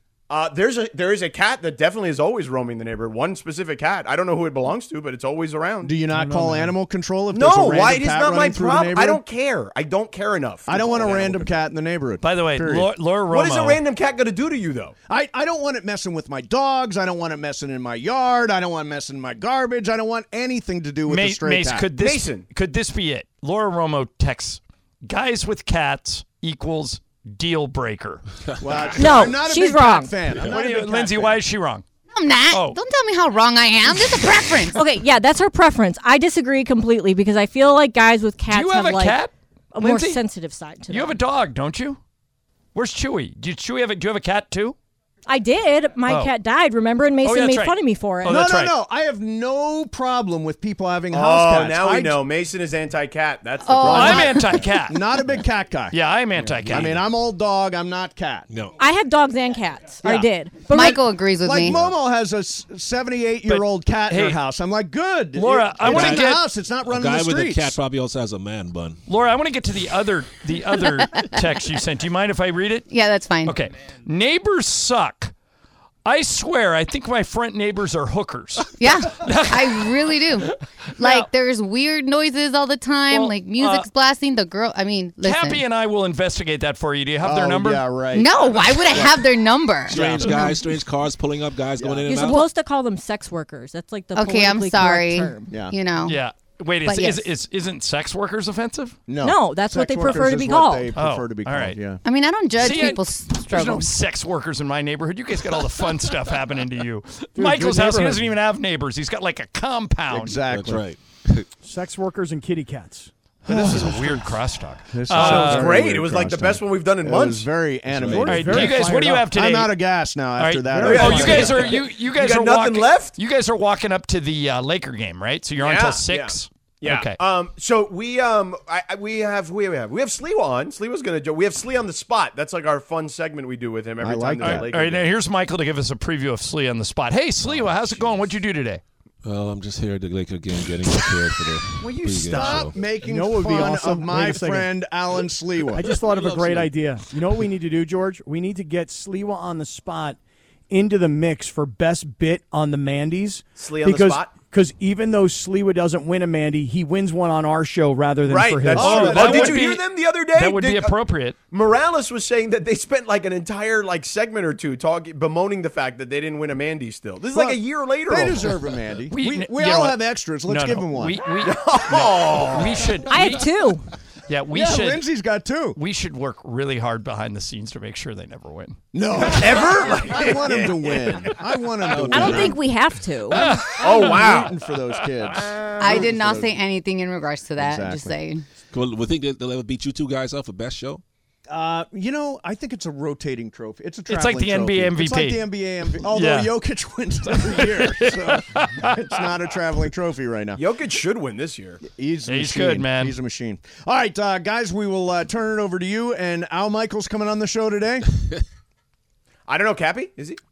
Uh, there's a there is a cat that definitely is always roaming the neighborhood. One specific cat. I don't know who it belongs to, but it's always around. Do you not call animal control if there's a no, random why it is cat not my running through the problem. I neighborhood? don't care. I don't care enough. I don't want a random cat in the neighborhood. By the way, period. Lau- Laura Romo. What is a random cat going to do to you though? I, I don't want it messing with my dogs. I don't want it messing in my yard. I don't want it messing in my garbage. I don't want anything to do with Ma- a stray Mace, cat. could this Mason. could this be it? Laura Romo texts: Guys with cats equals deal breaker. Well, No, I'm not a she's big cat wrong. fan. What I'm not do a you, big cat Lindsay, fan. why is she wrong? I'm not. Oh. Don't tell me how wrong I am. There's a preference. Okay, yeah, that's her preference. I disagree completely because I feel like guys with cats Do you have, a like cat? a more Lindsay? sensitive side to You them. have a dog, don't you? Where's Chewy? Do you, Chewy have a, do you have a cat too? I did. My Oh. cat died, remember? And Mason that's made right. fun of me for it. Oh, no, that's no, right. no. Oh, I have no problem with people having house Oh, cats. now we I- know. Mason is anti-cat. That's the problem. Oh, I'm anti-cat. Not a big cat guy. yeah, I'm anti-cat. I mean, I'm all dog. I'm not cat. No. I had dogs and cats. I Yeah. did. Michael agrees with like me. Momo has a 78 year old cat in hey. her house. I'm like, good, Laura, I It's wanna in the get- house. It's not A running guy the with a streets. cat probably also has a man bun. Laura, I want to get to the other the other text you sent. Do you mind if I read it? yeah, that's fine. Okay. Neighbors suck. I swear, I think my front neighbors are hookers. Yeah, I really do. Like, there's weird noises all the time. Well, like, music's uh, blasting. The girl, I mean, listen. Cappy and I will investigate that for you. Do you have their Oh, number? Yeah, right. no, why would I have their number? Strange guys, strange cars pulling up, guys going in You're and out. supposed to call them sex workers. That's like the Okay, I'm politically correct sorry. term. Yeah. You know. Yeah. Wait, is, But yes. is, is, isn't sex workers offensive? No. No, that's what Sex they prefer workers to is be what called. They Oh, prefer to be all called. right. Yeah. I mean, I don't judge See, I- people's There's no struggles. sex workers in my neighborhood. You guys got all the fun stuff happening to you. Michael's good house, he neighborhood. doesn't even have neighbors. He's got like a compound. Exactly. That's right. Sex workers and kitty cats. This is a weird crosstalk. Oh. This Uh, Sounds is great. very It was like the crosstalk. best one we've done in It months. was very animated. all right, do very you guys, what do you fired have up. today? I'm out of gas now All after right. that. Oh, I'm you fine. guys are you you guys got are nothing walking, left? You guys are walking up to the uh, Laker game, right? So you're on Yeah, until yeah. six. Yeah. Okay. Um. So we um. I, I- we have we have we have Slee on. Slee was gonna do. We have Slee on the spot. That's like our fun segment we do with him every I time. like there's that. a Laker All right. game. Now here's Michael to give us a preview of Slee on the spot. Hey, Slee, well, how's it going? What'd you do today? Well, I'm just here at the Laker game getting prepared for the. Will you stop? Stop making You know what would be fun awesome? of Wait my a second. friend Alan Slewa. I just thought of a great idea. You know what we need to do, George? We need to get Sliwa on the spot into the mix for best bit on the Mandy's. Slee on the because, spot? Because even though Sliwa doesn't win a Mandy, he wins one on our show rather than Right, for his. that's Oh, true. that Well, did would you be- hear them the other day? That would Did- be uh, appropriate. Morales was saying that they spent like an entire like segment or two talking bemoaning the fact that they didn't win a Mandy. Still, this is like Well, a year later. They almost. deserve a Mandy. We, we, you know all what? have extras. Let's No, give no. them one. We, we, no. we should. I we- had two. Yeah, we yeah, should. Lindsay's got two. We should work really hard behind the scenes to make sure they never win. No. Ever? I want him to win. I want him to win. I don't think we have to. Oh wow! Rooting for those kids. I did not say anything in regards to that. Just Exactly. saying. Well, we think that they'll ever beat you two guys up for best show. Uh, you know, I think it's a rotating trophy. It's a It's like traveling the trophy. NBA It's like the MVP. NBA MVP. Although Yeah. Jokic wins every year, so it's not a traveling trophy right now. Jokic should win this year. He's, a He's machine. good, man. He's a machine. All right, uh, guys, we will uh, turn it over to you. And Al Michaels coming on the show today. I don't know, Cappy. Is he?